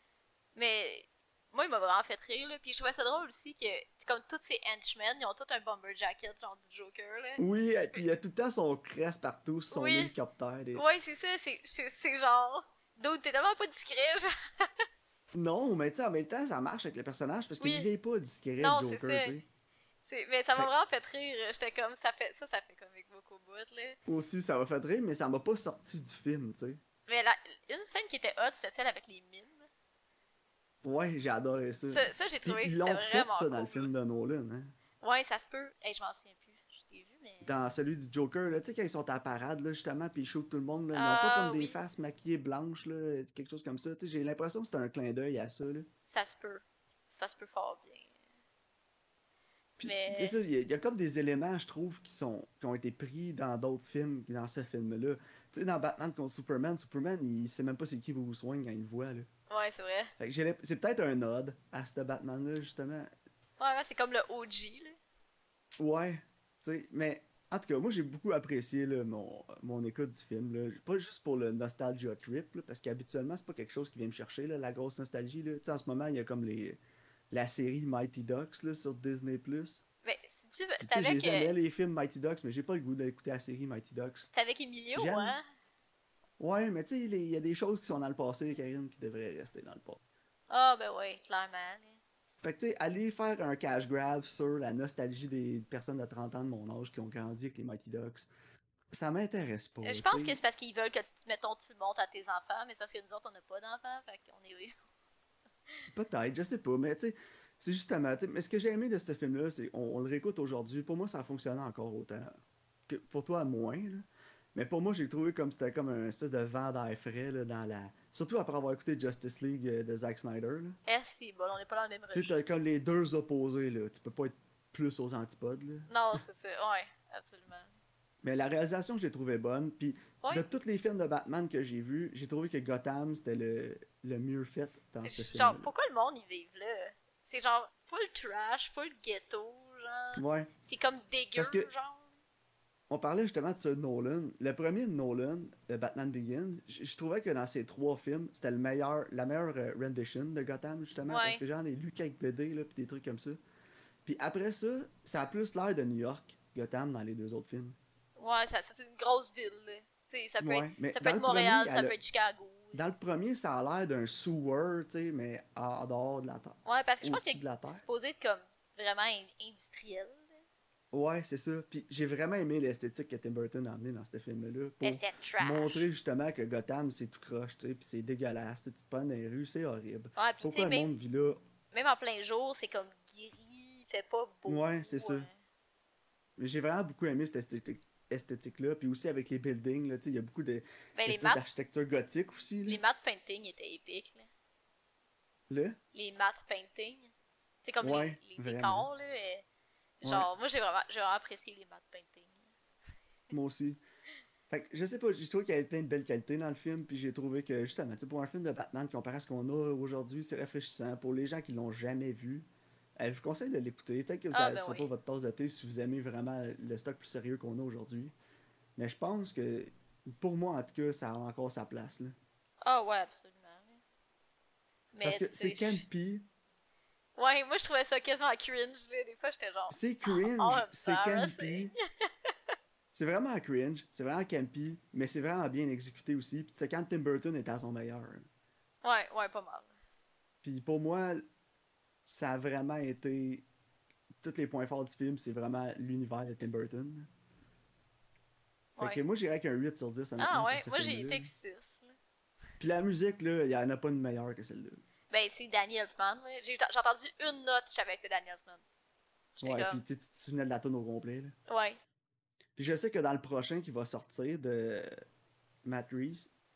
Mais moi, il m'a vraiment fait rire, là. Puis je trouvais ça drôle aussi que, c'est comme tous ces henchmen, ils ont tous un bomber jacket, genre du Joker, là. Oui, et puis il y a tout le temps son crest partout, son Oui. hélicoptère. des- Ouais, c'est ça, c'est- c'est c'est genre. D'autres, t'es tellement pas discret, genre. Non, mais tu sais, en même temps, ça marche avec le personnage parce Oui. qu'il est pas discret, Non, le c'est Joker, ça. tu sais. C'est- Mais ça m'a Fait- vraiment fait rire. J'étais comme, ça fait ça, ça fait comique beaucoup bout, là. Aussi, ça m'a fait rire, mais ça m'a pas sorti du film, tu sais. Mais la- une scène qui était hot, c'était celle avec les mimes. Ouais, j'ai adoré ça. Ça, ça, j'ai Puis trouvé que Euh, ils c'était l'ont fait, vraiment ça, dans le cool. film de Nolan, hein. Ouais, ça se peut. Hey, je m'en souviens plus. Je l'ai vu, mais. Dans celui du Joker, là, tu sais, quand ils sont à la parade, là, justement, puis ils shootent tout le monde, là, ils ont Ah, pas comme oui. des faces maquillées blanches, là, quelque chose comme ça, tu sais, j'ai l'impression que c'est un clin d'œil à ça, là. Ça se peut. Ça se peut fort bien. Puis, Mais- tu sais ça, il y, a- il y a comme des éléments, je trouve, qui, sont, qui ont été pris dans d'autres films, que dans ce film-là. Tu sais, dans Batman contre Superman, Superman, il sait même pas c'est qui Bruce Wayne quand il le voit, là. Ouais, c'est vrai. Fait que j'ai l'imp- c'est peut-être un nod à ce Batman-là, justement. Ouais, ouais, c'est comme le OG, là. Ouais, tu sais, mais... En tout cas, moi j'ai beaucoup apprécié là, mon, mon écoute du film. Là. Pas juste pour le nostalgia trip, là, parce qu'habituellement, c'est pas quelque chose qui vient me chercher, là, la grosse nostalgie. Là. Tu sais, En ce moment, il y a comme les la série Mighty Ducks là, sur Disney. Mais si tu veux, Puis, tu c'est sais, avec, j'ai aimé euh, les films Mighty Ducks, mais j'ai pas le goût d'écouter la série Mighty Ducks. c'est avec Emilio, J'aime. hein? Ouais, mais tu sais, il y a des choses qui sont dans le passé, Karine, qui devraient rester dans le passé. Ah, ben ouais, clairement. là. Fait que tu sais, aller faire un cash grab sur la nostalgie des personnes de 30 ans de mon âge qui ont grandi avec les Mighty Ducks, ça m'intéresse pas. je pense tu que sais. c'est parce qu'ils veulent que, tu, mettons, tu le montres à tes enfants, mais c'est parce que nous autres, on n'a pas d'enfants, fait qu'on est. Peut-être, je sais pas, mais tu sais, c'est justement. tu sais, Mais ce que j'ai aimé de ce film-là, c'est on, on le réécoute aujourd'hui. Pour moi, ça fonctionnait encore autant. Que pour toi, moins. là. Mais pour moi, j'ai trouvé comme c'était comme un espèce de vent d'air frais là, dans la. Surtout après avoir écouté Justice League euh, de Zack Snyder. là. Eh, c'est bon, on n'est pas dans le même Tu sais, t'as registre. comme les deux opposés, là. Tu peux pas être plus aux antipodes, là. Non, c'est ça, ouais, absolument. Mais la réalisation, je l'ai trouvée bonne. Puis Ouais. de tous les films de Batman que j'ai vus, j'ai trouvé que Gotham, c'était le, le mieux fait dans ce Je- film. Genre, pourquoi le monde y vive là? C'est genre full trash, full ghetto, genre. Ouais. C'est comme dégueu, Parce que- genre. On parlait justement de ce Nolan. Le premier de Nolan, le Batman Begins, je je trouvais que dans ces trois films, c'était le meilleur, la meilleure euh, rendition de Gotham, justement, Ouais. parce que j'en ai lu quelques BD, là, puis des trucs comme ça. Puis après ça, ça a plus l'air de New York, Gotham, dans les deux autres films. Ouais, ça, ça, c'est une grosse ville, là. T'sais, ça peut Ouais, être, mais ça peut dans être le premier, Montréal, ça elle a- peut être Chicago. Dans le premier, ça a l'air d'un sewer, tu sais, mais en dehors de la terre. Ouais, parce que je pense que au-dessus de la c'est terre. supposé être comme vraiment in- industriel. là. Ouais, c'est ça. Puis j'ai vraiment aimé l'esthétique que Tim Burton a amenée dans ce film-là. Elle Pour était trash. montrer justement que Gotham, c'est tout croche, tu sais, puis c'est dégueulasse. Tu sais, tu te prends dans les rues, c'est horrible. Ouais, puis tu Pourquoi sais, le même, monde vit là? même en plein jour, c'est comme gris, il fait pas beau. Ouais, c'est ça. Mais j'ai vraiment beaucoup aimé cette esthétique- esthétique-là. Puis aussi avec les buildings, là, tu sais, il y a beaucoup de- Ben, les d'espèces maths, d'architecture gothique aussi. les Là. matte painting étaient épiques, là. Là. les matte painting. C'est comme Ouais, les, les vraiment. décors, là. euh, Genre, moi, j'ai vraiment, j'ai vraiment apprécié les matte painting. moi aussi. Fait que, je sais pas, j'ai trouvé qu'il y avait plein de belles qualités dans le film. Puis j'ai trouvé que justement, tu sais, pour un film de Batman, comparé à ce qu'on a aujourd'hui, c'est rafraîchissant. Pour les gens qui l'ont jamais vu, euh, je vous conseille de l'écouter. Peut-être que Ah, ça ne ben sera oui. pas votre tasse de thé si vous aimez vraiment le stock plus sérieux qu'on a aujourd'hui. Mais je pense que, pour moi en tout cas, ça a encore sa place. Là. Ah ouais, absolument. Mais Parce que tu sais, c'est campy, je- Ouais, moi je trouvais ça quasiment cringe. là. Des fois j'étais genre. C'est cringe, Oh, I'm c'est sorry. campy. C'est vraiment cringe, c'est vraiment campy, mais c'est vraiment bien exécuté aussi. Puis c'est quand Tim Burton est à son meilleur. Ouais, ouais, pas mal. Puis pour moi, ça a vraiment été. Tous les points forts du film, c'est vraiment l'univers de Tim Burton. Fait Ouais. que moi, j'irais avec un 8 sur 10. honnêtement, Ah pour ouais, ce moi j'ai film-là. été que 6. là. Puis la musique, là, il n'y en a pas de meilleure que celle-là. Ben, ben c'est Danny Elfman. ouais. J'ai j'ai entendu une note, je savais que c'était Danny Elfman. J'étais Ouais, puis comme, tu sais, tu te souvenais de la tonne au complet. là. ouais, Puis je sais que dans le prochain qui va sortir de Matt Reeves,